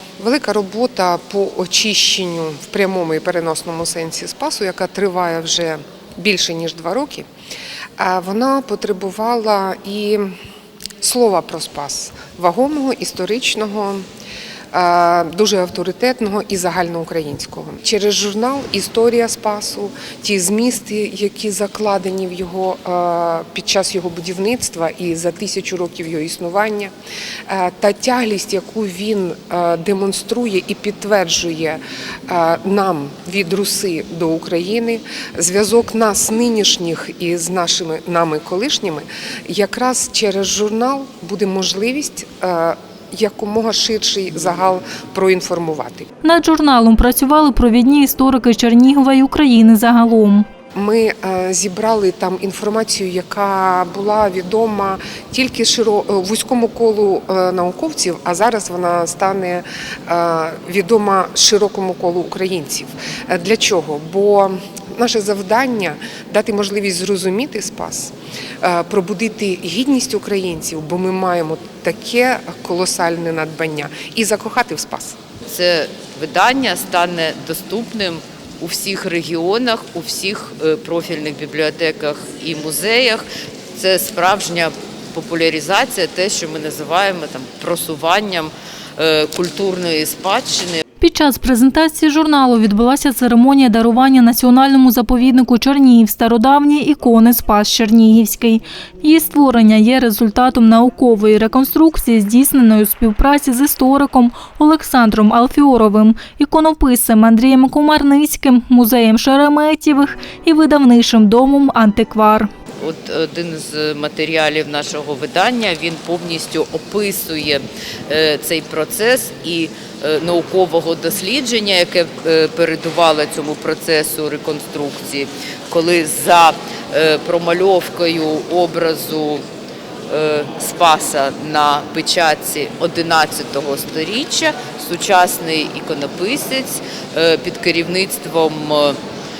Велика робота по очищенню в прямому і переносному сенсі спасу, яка триває вже більше ніж два роки, вона потребувала і слова про спас вагомого, історичного. Е, Дуже авторитетного і загальноукраїнського через журнал Історія Спасу, ті змісти, які закладені в його е, під час його будівництва і за тисячу років його існування, е, та тяглість, яку він демонструє і підтверджує нам від Руси до України, зв'язок нас нинішніх із нашими нами колишніми, якраз через журнал буде можливість. Якомога ширший загал проінформувати. Над журналом працювали провідні історики Чернігова і України загалом. Ми е, зібрали там інформацію, яка була відома тільки широ е, вузькому колу е, науковців, а зараз вона стане відома широкому колу українців. Для чого? Бо наше завдання дати можливість зрозуміти спас, пробудити гідність українців, бо ми маємо таке колосальне надбання, і закохати в спас. Це видання стане доступним у всіх регіонах, у всіх е, профільних бібліотеках і музеях. Це справжня популяризація, те, що ми називаємо там просуванням е, культурної спадщини. Під час презентації журналу відбулася церемонія дарування національному заповіднику Чернігів стародавньої ікони Спас Чернігівський. Її створення є результатом наукової реконструкції, здійсненої у співпраці з істориком Олександром Алфіоровим, іконописцем Андрієм Комарницьким, музеєм Шереметєвих і видавничим домом Антиквар. От один з матеріалів нашого видання він повністю описує е, цей процес і е, наукового дослідження, яке е, передувало цьому процесу реконструкції, коли за промальовкою образу Спаса на печатці 11 сторіччя сучасний іконописець під керівництвом